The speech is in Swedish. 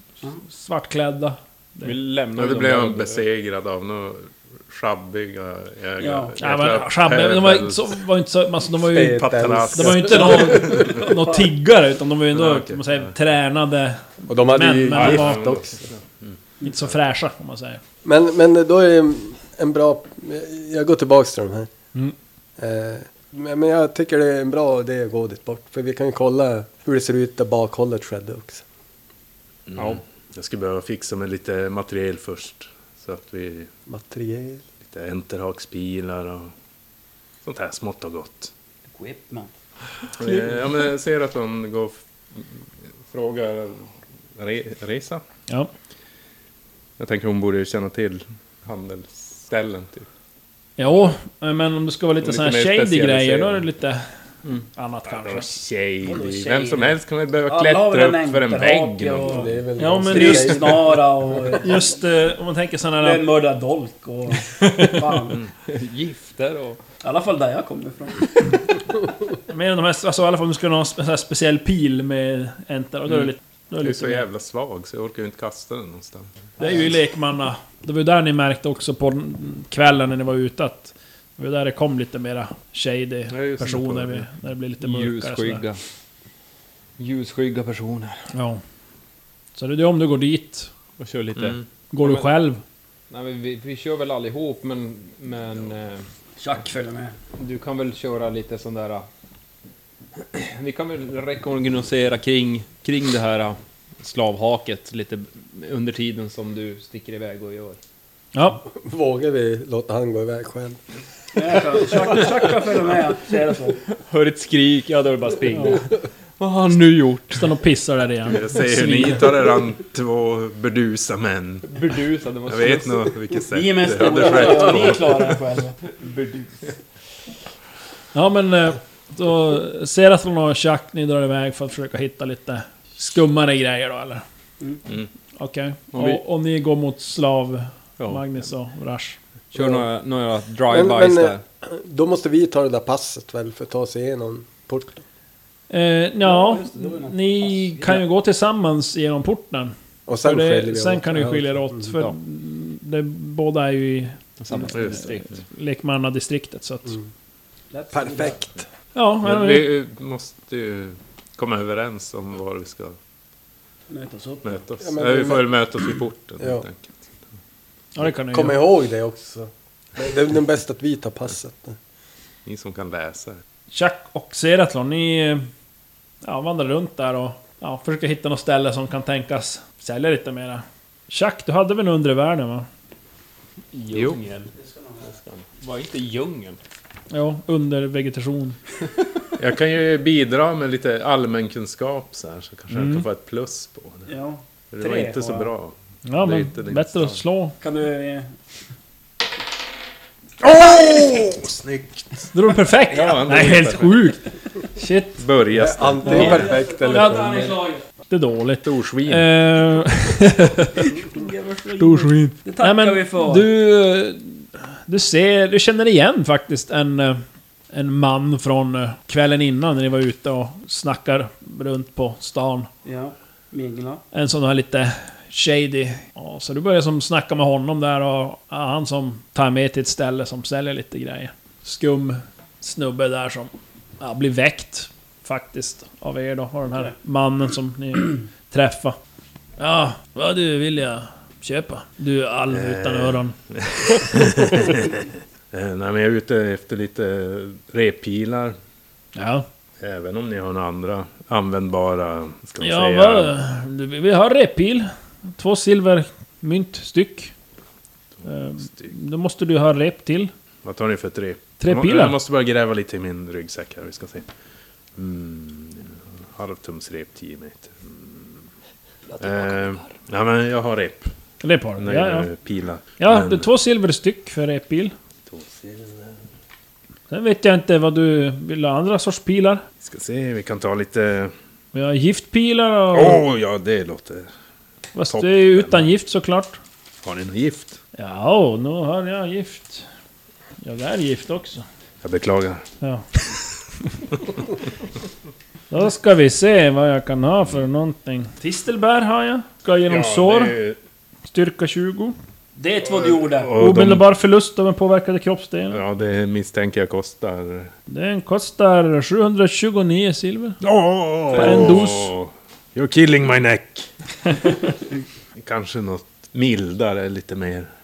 svartklädda. Vi Ja, lämnade det dem blev där han och- besegrad av några sjabbiga jägare. Ja. Ja, men, sjabbiga, de var inte så... Var inte så alltså, de var ju, Patrask. de var ju inte någon, någon tiggare, utan de var ju ändå Nej, okej. man säger, tränade, Och de hade Men- ju men de gift var- också. inte så fräscha om man säger. Men, men då är det en bra... Jag går tillbaks till de här. Mm. Eh, men men jag tycker det är en bra idé att gå dit bort. För vi kan ju kolla hur det ser ut där bakhållet skedde också. Ja. Jag skulle behöva fixa med lite materiel först. Så att vi... Materiel. Lite enterhaksbilar och sånt här smått och gott. Equipment. Eh, Ja, men jag ser att de går och f- frågar re, Resa. Ja. Jag tänker hon borde känna till handelsställen typ. Jo, men om det ska vara lite, Lite såna här mer shady grejer, då är det specialiserad. lite annat kanske. Vadå Shady. shady? Vem som helst kan väl behöva Alla har klättra väl upp en för en enterhake vägg. och- någon- Det är väl Ja, men just- Stridsnara och... Just eh, om man tänker såna där... Lönnmördad dolk och... Mm. Fan. Gifter och... I alla fall där jag kommer ifrån. Mer än de här, alltså, i alla fall om du skulle ha en spe- så här speciell pil med enter, och då är det lite... Då är det, Jag Mm. är lite så mer. jävla svag så jag orkar ju inte kasta den någonstans. det är ju lekmanna... Det var ju där ni märkte också på den- kvällen när ni var ute att... Det var ju där det kom lite mera shady Ja, just det. personer, med, när det blev lite mörkare sådär. Ljusskygga. Ljusskygga personer. Ja. Så det är det om du går dit. Och kör lite... Mm. Går du men- själv? Nej, men vi, vi kör väl allihop, men... men eh, Chuck följer med. du kan väl köra lite sån där... eh, Vi kan väl rekognosera kring, kring det här eh, slavhaket lite under tiden som du sticker iväg och gör. Ja. Vågar vi låta han gå iväg själv? Nej, Chuck, Chuck kan följa med, säger jag så. Hör ett skrik, ja då är det bara springa. Vad har han nu gjort? Står och pissar där igen. Jag ser hur ni tar er an två burdusa män. Burdusad, det var Jag vet nog vilket sätt Vi är mest det hade stora, skett ja, vi på. klarar det själva. Ja men eh, då ser att hon och Chuck, ni drar iväg för att försöka hitta lite skummare grejer då eller? Mm. Okej. Om vi- Och, och ni går mot Slav, Ja. Magnus och Rush. Kör några, några Men- men, drive-bys eh, där. Då måste vi ta det där passet väl för att ta sig igenom porten. Eh, ja, just det, då är det något ni kan ju gå tillsammans genom porten. Och sen Sen, skiljer det, vi sen åt. kan ni Ja. skilja er Mm. åt. För Ja. det, båda är ju i Samma Just det. distrikt. lekmannadistriktet. Så att, Mm. Let's Perfekt. ja, men, Men vi eh, måste ju komma överens om var vi ska Mötas upp. möta oss. Ja, men Eh, vi vi får mö- väl mötas vid porten Ja. helt enkelt. ja, det kan ni Kom göra. ihåg det också. Det det är den bästa att vi tar passet. Ni som kan läsa. Chuck och Seratlon, ni eh, ja, vandrar runt där och ja, försöker hitta något ställe som kan tänkas sälja lite mera. Chuck, du hade väl en undre världen va? Djungel. Var inte djungeln. Jo, under vegetation. Jag kan ju bidra med lite allmän kunskap så här så kanske Mm. jag kan få ett plus på det. Ja. För det var Tre inte så har jag. bra. Ja, Det är men inte det bättre att intressanta. slå. Kan du... eh, Snyggt! Det var perfekt! Ja, det Nej, var helt perfekt. sjukt! Shit, Börja Antingen Ja. perfekt eller... det är dåligt. Storsvin. Eh, Storsvin. Det tackar Nej men vi för. du... eh, Du ser, du känner igen faktiskt en... eh, En man från eh, kvällen innan när ni var ute och snackar runt på stan. Ja. Mingla. En sån här lite shady. Ja, så du börjar som snacka med honom där och ja, han som tar med till ett ställe som säljer lite grejer. Skum snubbe där som ja, blir väckt faktiskt av er då, av den här Okej. mannen som ni träffar. Ja, vad du vill jag köpa? Du är alv utan öron. Eh, nej, men jag är ute efter lite repilar. Ja, Även om ni har några andra användbara, ska man ja säga. vad, du, vi har repil. Två silvermynt styck. Ehm, styck. Då måste du ha rep till. Vad tar ni för tre? Tre Jag må- pilar? Jag måste bara gräva lite i min ryggsäck här, vi ska se. Mm, halvtumsrep, 10 meter. Mm. Eh, ja, men jag har rep. Rep har du. Nej, Ja, ja. eh, pilar. Ja, Men- det är två silver styck för repbil. Sen vet jag inte vad du vill ha andra sorts pilar. Vi ska se, vi kan ta lite... Vi har giftpilar och... Åh, ja det låter... fast topp. det är ju utan gift såklart. Har ni något gift? Ja, nu har jag gift. Jag är gift också. Jag beklagar. Ja. Då ska vi se vad jag kan ha för någonting. Tistelbär har jag. Ska genom sår. Styrka 20. Det är vad du gjorde. Och de, Omedelbar förlust av en påverkade kroppsdel. ja, det misstänker jag kostar... Den kostar 729 silver. Oh, För en dos. You're killing my neck. Kanske något mildare, lite mer...